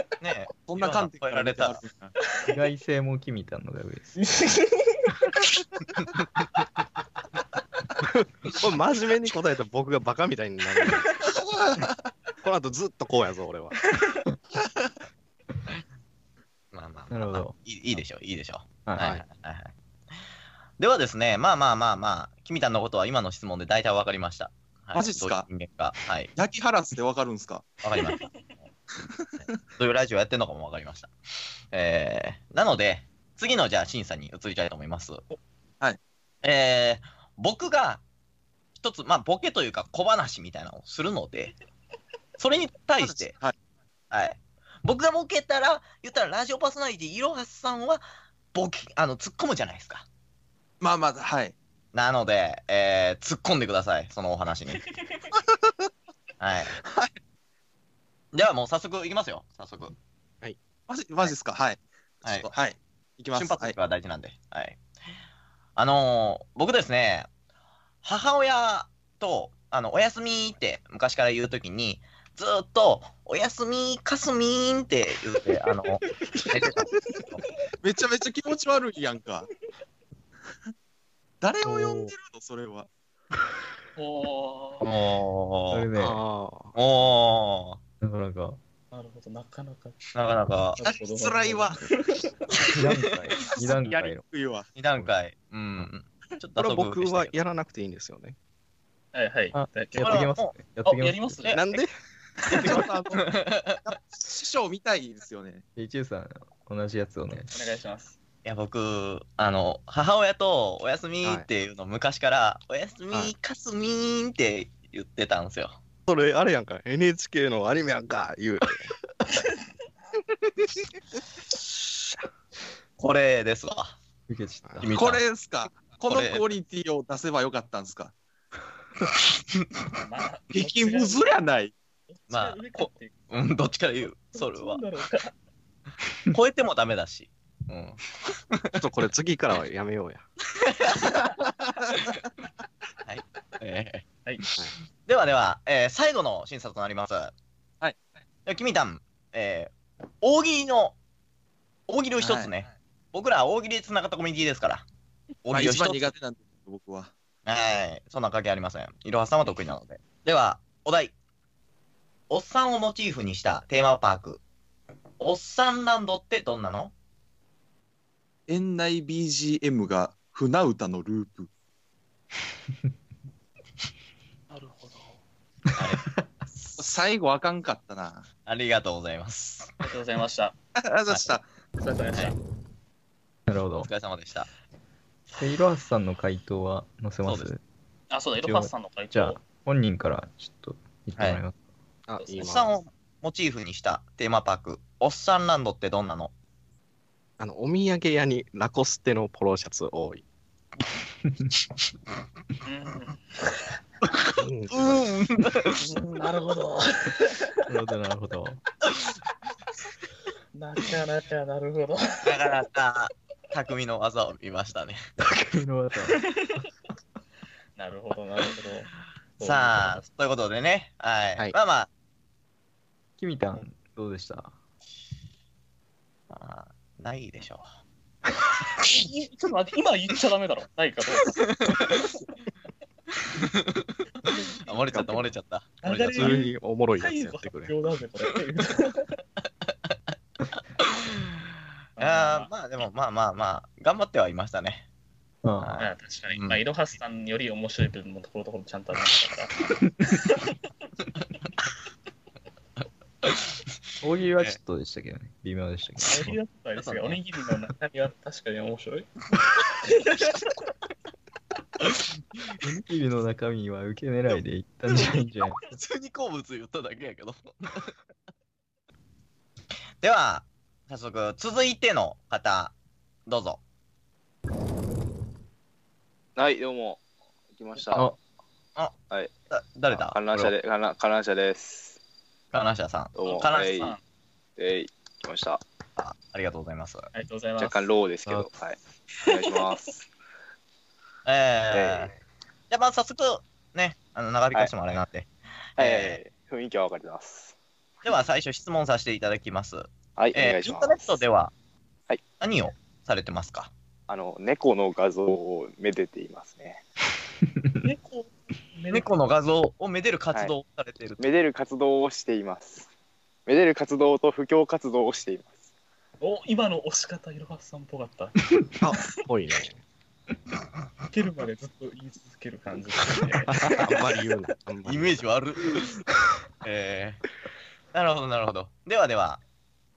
ねそんな観点いろんな声が見てあるんや意外性も木みたいなのが上です。これ、真面目に答えたら僕がバカみたいになる。この後ずっとこうやぞ、俺は。まあまあまあ、なるほどいいいいでしょう、いいでしょう。はいはいはいはいはい。ではですね、まあまあまあまあ、君たんのことは今の質問で大体わかりました。はいマジっすかどういう人間か。はい、焼きハラスってわかるんですかわかりました。 はいどういうラジオやってるのかもわかりました。えー、なので、次のじゃあ審査に移りたいと思います。はい。えー、僕が一つ、まあボケというか小話みたいなのをするので、それに対して、はい。はい。僕がボケたら、言ったらラジオパーソナリティ、いろはさんは、ボケ、あの、突っ込むじゃないですか。まあまあ、はい。なので、えー、突っ込んでください、そのお話 に。はい。ではもう早速いきますよ、早速。マジマジですかはい。はいちょっとはい。いきます。瞬発はい力。が大事なんで。はい。あのー僕ですね、母親と、あの、おやすみって昔から言うときに、ずーっと、おやすみ、かすみーんって言って、あの、 寝てたんですけどめちゃめちゃ気持ち悪いやんか。誰を呼んでるのそれは。 おーおそれー。ね、ああ。おー。なかなか。なるほど、なかなか。なかなか、なるほどつらいわ。。二段階。二段や階りにの。くいわ。 2段階。うん。ちょっことれ後僕工夫でしたはけどやらなくていいんですよね。はいはい。あだけやこどっれはてきますねも。やってあき、やりま。ますす ね。なんで師匠みたいですよね。で、一さん、同じやつをね。お願いします。いや、僕、あの、母親とおやすみっていうの昔から、おやすみはい、かすみーんって言ってたんですよ。それ、あれやんか。NHK のアニメやんか。言う。これですわ。受けちゃっ君たちこれですかこのこれクオリティを出せばよかったんですかまあ、激ムズやない。。まあどっちが上かっていううん、どっちから言うそれど はっち。なんだろうか超えてもダメだし。うん。ちょっとこれ、次からはやめ ようや。えーはいではでは、えー最後の審査となります。はい君たん、えー大喜利の、大喜利を一つね。僕らは大喜利で繋がったコミュニティですから。大まあ、喜利を一一番つ苦手なんですけど、僕は。はい。そんな関係ありません。いろはさんは得意なので。では、お題。おっさんをモチーフにしたテーマパーク。おっさんランドってどんなの園内 BGM が船歌のループ。 なるほど。最後あかんかったな。ありがとうございます。ありがとうございました。ありがとうございました。お疲れ様でした。た。なるほどお疲。れ様でした。で、いろはさんの回答は載せまそうですあ、そうだ、いろはすさんの回じゃあ答。、本人からちょっと言ってもらいます。あ、いいおっわさんをモチーフにしたテーマパーク。おっさんランドってどんなのあの、お土産屋にラコステのポロシャツ多い。うんうん。うんなるほど。なるほど、なるほど。なかなかなるほど。なかなか、匠の技を見ましたね。君の技なるほど、なるほど。さあ、あ、ということでね。はい。はいまあま君たん、どうでしたああー、ないでしょう。ちょっと待って、今言っちゃダメだろ。ないかと思った あ漏れちゃった、漏れちゃった。漏れちゃった流れ普通におもろいやつ最や後って発 くれ。表なんで、これ。あーまあでもまあまあまあ、頑張ってはいましたね。あまあは確かに、うんまあ、井戸端さんより面白い部分もところどころちゃんとありましたから。あ大喜利はちょっとでしたけどね。微妙でしたおけにぎりど。だったですが、おにぎりの中身は確かに面白い。おにぎりの中身は受け狙いでいったんじゃないんじゃないい、 普通に好物言っただけやけど。 では、早速、続いての方、どうぞ。はい、どうも。来ました。あだ誰だ観覧車で、観覧観覧車です。観覧車さん。どうも。観覧え車いさん、えい、来ました。あありがとうございます。ありがとうございます。若干ローですけど、はい。お願いします。 えーじゃあまあ早速、ね、あの長引かしてもあれなんで、はいはいはえい、雰囲気はわかります。ーでは最初質問させていただきます。はい、おえ願いーしインまターネッす。トでははい何をされてますか、あの、猫の画像をめでていますね。猫、猫、猫の画像をめでる活動をされていると、めでる活動をしています。めでる活動と布教活動をしています。お、今の押し方、いろはさんっぽかった。あ、ぽいね。蹴るまでずっと言い続ける感じで。あんまり言うな。あんまイりメージ 悪い。えー、なるほど、なるほど。ではでは、